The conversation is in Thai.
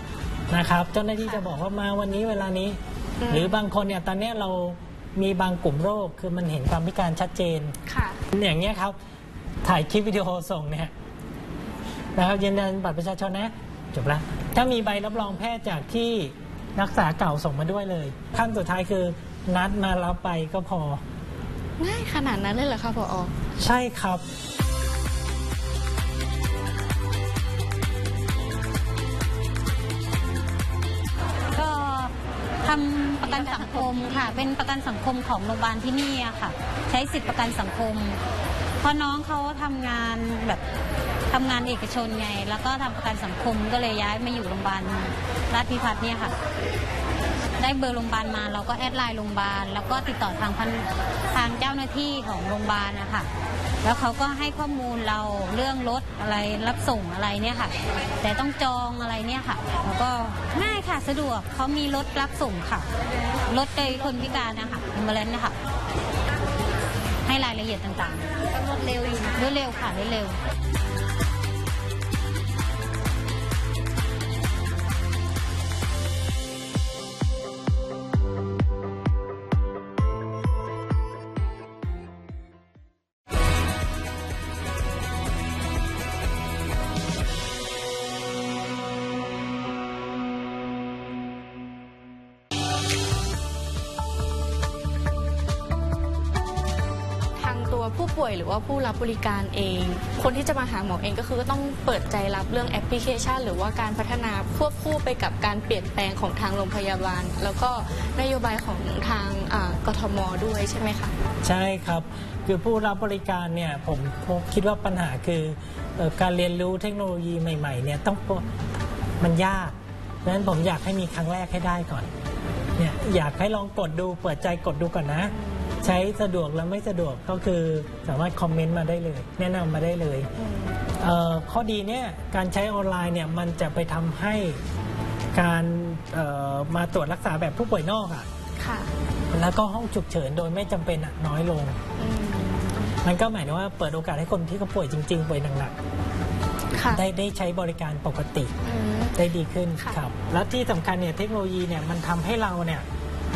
นะครับ เจ้าหน้าที่จะบอกว่ามาวันนี้เวลานี้ อืม หรือบางคนเนี่ยตอนเนี้ยเรามีบางกลุ่มโรคคือมันเห็นความพิการชัดเจน ค่ะ อย่างเงี้ยครับ ถ่ายคลิปวิดีโอส่งเนี่ยนะครับยืนยันบัตรประชาชนนะจบละถ้ามีใบรับรองแพทย์จากที่ รักษาเก่าส่งมาด้วยเลย ขั้นสุดท้ายคือนัดมารับไปก็พอ ง่ายขนาดนั้นเลยเหรอคะพอใช่ครับ ก็ทำประกันสังคมค่ะ เป็นประกันสังคมของโรงพยาบาลที่นี่อะค่ะ ใช้สิทธิประกันสังคม เพราะน้องเขาทำงานแบบ ทำงานเอกชนไง แล้วก็ทำประกันสังคมก็เลยย้ายมาอยู่โรงพยาบาลราชพิพัฒน์เนี่ยค่ะ ได้เบอร์โรงพยาบาลมาเราก็แอดไลน์โรงพยาบาลแล้วก็ติดต่อทางพันทางเจ้าหน้าที่ของโรงพยาบาลนะคะแล้วเขาก็ให้ข้อมูลเราเรื่องรถอะไรรับส่งอะไรเนี่ยค่ะ แต่ต้องจองอะไรเนี่ยค่ะแล้วก็ง่ายค่ะสะดวกเขามีรถรับส่งค่ะรถโดยคนพิการนะคะอ m ม u เลนนะคะให้รายละเอียดต่างๆรวดเร็วอยู่รวดเร็วค่ะรวดเร็ว ป่วยหรือว่าผู้รับบริการเอง คนที่จะมาหาหมอเองก็คือก็ต้องเปิดใจรับเรื่องแอปพลิเคชัน หรือว่าการพัฒนาควบคู่ไปกับการเปลี่ยนแปลงของทางโรงพยาบาล แล้วก็นโยบายของทางกทมด้วยใช่ไหมคะใช่ครับคือผู้รับบริการเนี่ยผมคิดว่าปัญหาคือการเรียนรู้เทคโนโลยีใหม่ๆเนี่ยต้องมันยากดังนั้นผมอยากให้มีครั้งแรกให้ได้ก่อนเนี่ยอยากให้ลองกดดูเปิดใจกดดูก่อนนะ ใช้สะดวกและไม่สะดวกก็คือสามารถคอมเมนต์มาได้เลย แนะนำมาได้เลยเอ่อข้อดีเนี่ยการใช้ออนไลน์เนี่ยมันจะไปทำให้การเอ่อมาตรวจรักษาแบบผู้ป่วยนอกอะค่ะแล้วก็ห้องฉุกเฉินโดยไม่จำเป็นอะน้อยลงอืมมันก็หมายถึงว่าเปิดโอกาสให้คนที่เขาป่วยจริง ๆ ป่วยหนักค่ะๆได้ได้ใช้บริการปกติอืมได้ดีขึ้นค่ะครับ แล้วที่สำคัญเนี่ยเทคโนโลยีเนี่ยมันทำให้เราเนี่ย